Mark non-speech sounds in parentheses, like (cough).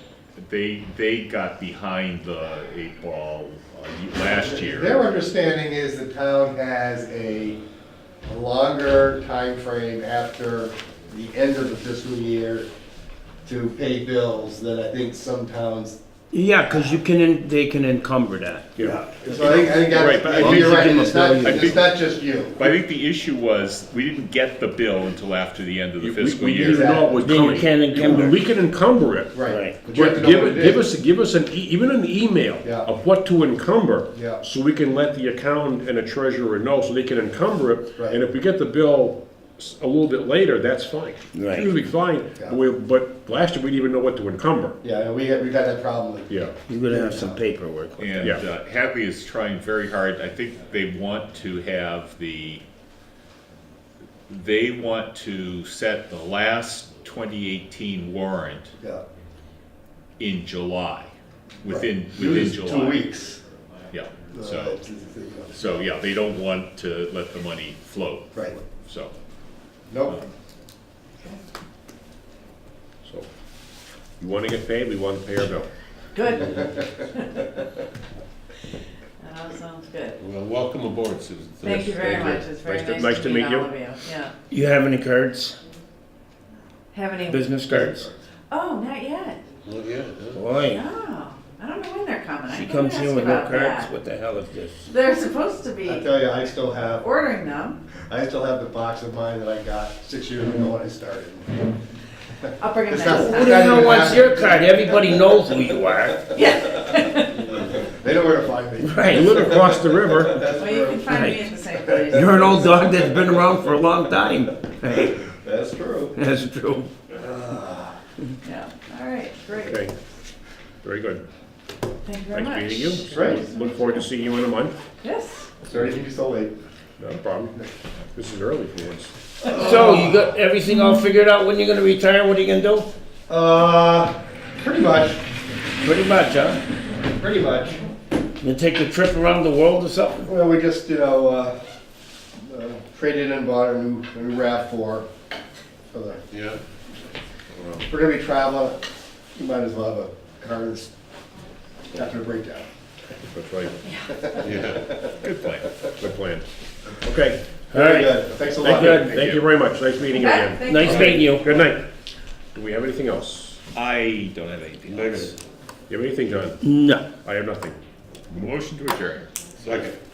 they, they got behind the eight ball uh, ye- last Their year? understanding is the town has a a longer time frame after the end of the fiscal year to pay bills than I think some towns. Yeah, because you can, en- they can encumber that. Yeah, So I think, I think Right, but I that's, think- you're right, and it's not, I and think- it's not just you. But I think the issue was, we didn't get the bill until after the end of the we, fiscal we didn't year. know it was Then you coming. can encumber. We can encumber it. Right. Right. But you have to But know give, what it- it give is. us, give us an, e- even an email Yeah. of what to encumber. Yeah. So we can let the accountant and the treasurer know, so they can encumber it. Right. And if we get the bill s- a little bit later, that's fine. Right. Usually fine, Yeah. but, we- but last year we didn't even know what to encumber. Yeah, we had, we got that problem. Yeah, You're gonna have some paperwork. with it. And Yeah. uh, Hadley is trying very hard, I think they want to have the, they want to set the last twenty eighteen warrant Yeah. in July, within, within Use July. Two weeks. Yeah, Uh, so. it's- it's- it's- So, yeah, they don't want to let the money float, Right, so. nope, so. You wanna get paid, we wanna pay our bill. (laughs) Good. That all sounds good. Well, welcome aboard, Susan. Thank you very much, it's very Nice to- nice to meet all of you, yeah. You have any cards? Have any, Business cards? oh, not yet, Well, yeah, yeah. Boy, no, I don't know when they're coming, I she didn't comes ask here with no about cards. that. What the hell is this? They're supposed to I be tell you, I still have, ordering them, I still have the box of mine that I got six years ago when I started. I'll bring them It's not- next Who time. the hell wants your card? Everybody knows who you are. Yeah, They know where to find me. You Right. live across the river. That's well, you true. can find me at the same place. You're an old dog that's been around for a long time. (laughs) Right, That's true. That's true. Yeah, all right, great, Okay, very good. thank you very much. Nice meeting you. Great. Look forward to seeing you in a month. Yes, Sorry to keep you so late. Not a problem. This is early for once. So you got everything all figured out? When you're gonna retire? What are you gonna do? Uh, pretty much, Pretty much, huh? pretty much. You take a trip around the world or something? Well, we just, you know, uh, uh, traded and bought a new, a new RAV4 for the, yeah. if we're gonna be traveling, you might as well have a car that's after a breakdown. That's right. yeah. Good plan. Good plan. Okay. All Very right. good, thanks a lot. Thank you. Thank Thank you very much. Nice meeting you Ah, again. thank Nice you. meeting you. Good night. Do we have anything else? I don't have anything else. Negative. You have anything, John? No. I have nothing. Motion to adjourn. Second.